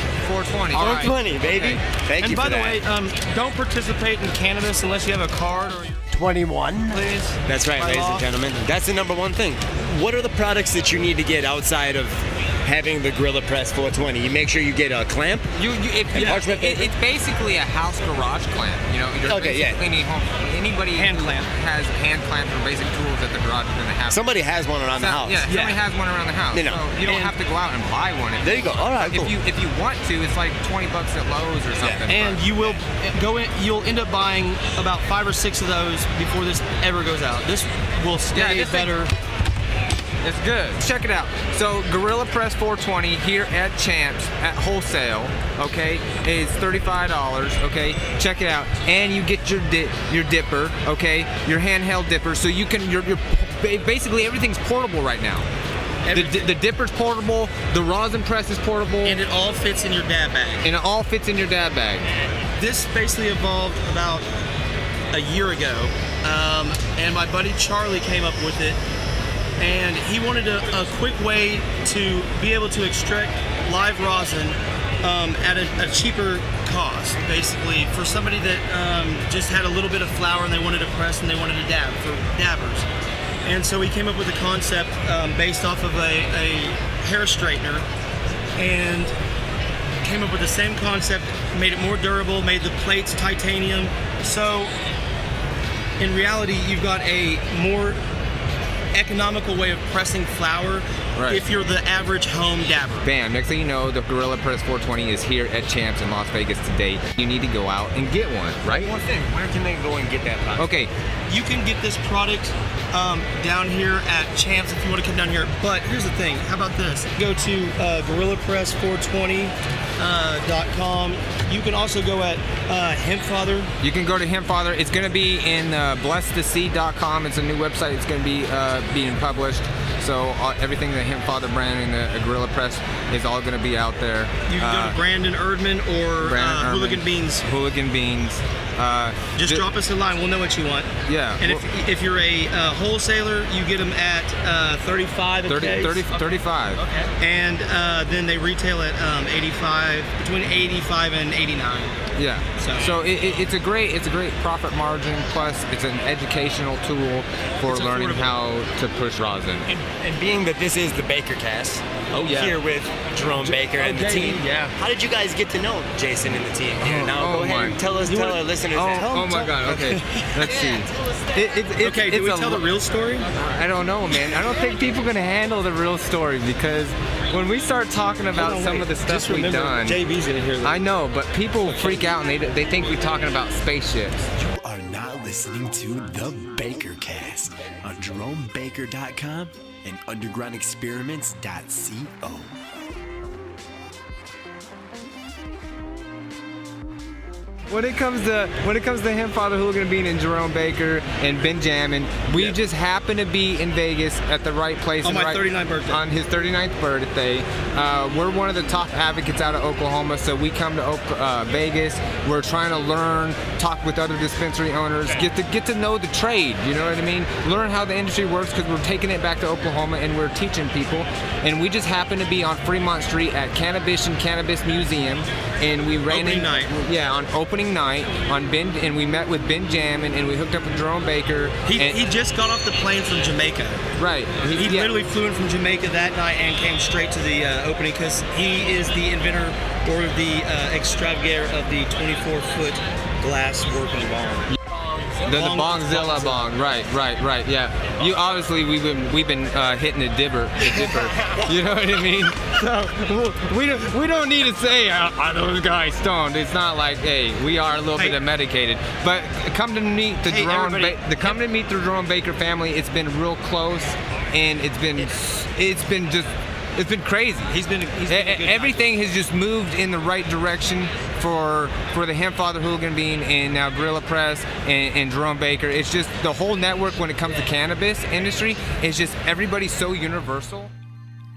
420. All right. funny baby Okay. thank you and by the way, um, don't participate in cannabis unless you have a card or 21. please. that's right by ladies law. and gentlemen that's the number one thing what are the products that you need to get outside of having the gorilla press 420 you make sure you get a clamp You, you, if, And yeah, parchment it- paper? it's basically a house garage clamp. You know, you're Okay, yeah. basically need home. Anybody Hand who clamp. has hand clamps or basic tools at the garage is gonna have. somebody has one around So- the house Yeah, Yeah. somebody has one around the house. You know. so you don't And- have to go out and buy one. If, there you go all right cool if you if you want to, it's like 20 bucks at Lowe's or something. And you will eh, go in. You'll end up buying about five or six of those before this ever goes out. This will Yeah, stay this thing- better. It's good. Check it out. So Gorilla Press 420 here at Champs at wholesale, okay, is $35, okay? Check it out. And you get your di- your dipper, okay? Your handheld dipper so you can your your ba- basically everything's portable right now. The, di- the dipper's portable, the rosin press is portable, and and it all fits in your dab bag. it all fits in your dad bag. this basically evolved about a year ago, um, and my buddy Charlie came up with it, and he wanted a, a quick way to be able to extract live rosin um, at a, a cheaper cost, basically for somebody that um, just had a little bit of flour and they wanted to press and they wanted to dab for dabbers. And so he came up with a concept um, based off of a, a hair straightener, and came up with the same concept, made it more durable, made the plates titanium. So, in reality, you've got a more economical way of pressing flour Right. if you're the average home dabber. Bam. Next thing you know, the Gorilla Press 420 is here at Champs in Las Vegas today. You need to go out and get one, right? One thing, where can they go and get that product? Okay. You can get this product um, down here at Champs if you want to come down here. But here's the thing. How about this? Go to uh, GorillaPress420.com. Uh, dot com. you can also go at uh, Hempfather. You can go to Hempfather. It's going to be in uh, blessedtoseed.com. It's a new website. It's going to be uh, being published. So uh, everything the Hempfather brand and the uh, Gorilla Press is all going to be out there. You can go Uh, to Brandon Erdman or Brandon uh, Irwin, Hooligan Beans. Hooligan Beans. Uh, Just th- drop us a line. We'll know what you want. Yeah. And if, if you're a uh, wholesaler, you get them at uh, 35 a 30, case. 30, 35. And uh, then they retail at um, 85, between 85 and 89. Yeah. So- So, it, it, it's a great it's a great profit margin. Plus, it's an educational tool for It's learning affordable. how to push rosin. And, and being that this is the Baker Cast, oh yeah. here with Jerome Baker and the JD, team. yeah. How did you guys get to know Jason and the team? Here, Oh, now oh go my. ahead and tell us, You tell wanna- our listeners. Oh, that. oh my God! Okay, let's see. It, it, it, Okay, it's do we a tell the lo- real story? I don't know, man. I don't think people are gonna handle the real story because when we start talking about some of the stuff we've done, JB's gonna hear I know, but people freak out and they, they think we're talking about spaceships. You are not listening to The Baker Cast on JeromeBaker.com and UndergroundExperiments.co. When it comes to when it comes to him, Father Hooligan Bean and Jerome Baker and Benjamin, we just happen to be in Vegas at the right place On and my right- 39th birthday. On his 39th birthday, uh, we're one of the top advocates out of Oklahoma, so we come to Ok- uh, Vegas. We're trying to learn, talk with other dispensary owners, get to get to know the trade. You know what I mean? Learn how the industry works because we're taking it back to Oklahoma and we're teaching people. And we just happen to be on Fremont Street at Cannabis and Cannabis Museum, and we ran Opening in- night. yeah, on opening night on Ben, and we met with Ben Jammin, and we hooked up with Jerome Baker. He, and, he just got off the plane from Jamaica. right. He yeah. literally flew in from Jamaica that night and came straight to the uh, opening because he is the inventor or the uh, extravagator of the 24 foot glass working bomb. the, the bong- Bongzilla bongzilla. bong. Right, right, right. Yeah. You obviously we've been we've been uh, hitting the dibber, the dipper. you know what I mean? So we don't we don't need to say uh, are those guys stoned. It's not like hey we are a little Hey. bit medicated. But come to meet the Hey, Jerome everybody. ba- the come to meet the Jerome Baker family. It's been real close, and it's been it's been just. It's been crazy. He's been, he's E- been a good e- everything has just moved in the right direction for for the Hemp Father Hooligan Bean and now uh, Gorilla Press and, and Jerome Baker. It's just the whole network when it comes to cannabis industry is just everybody's so universal.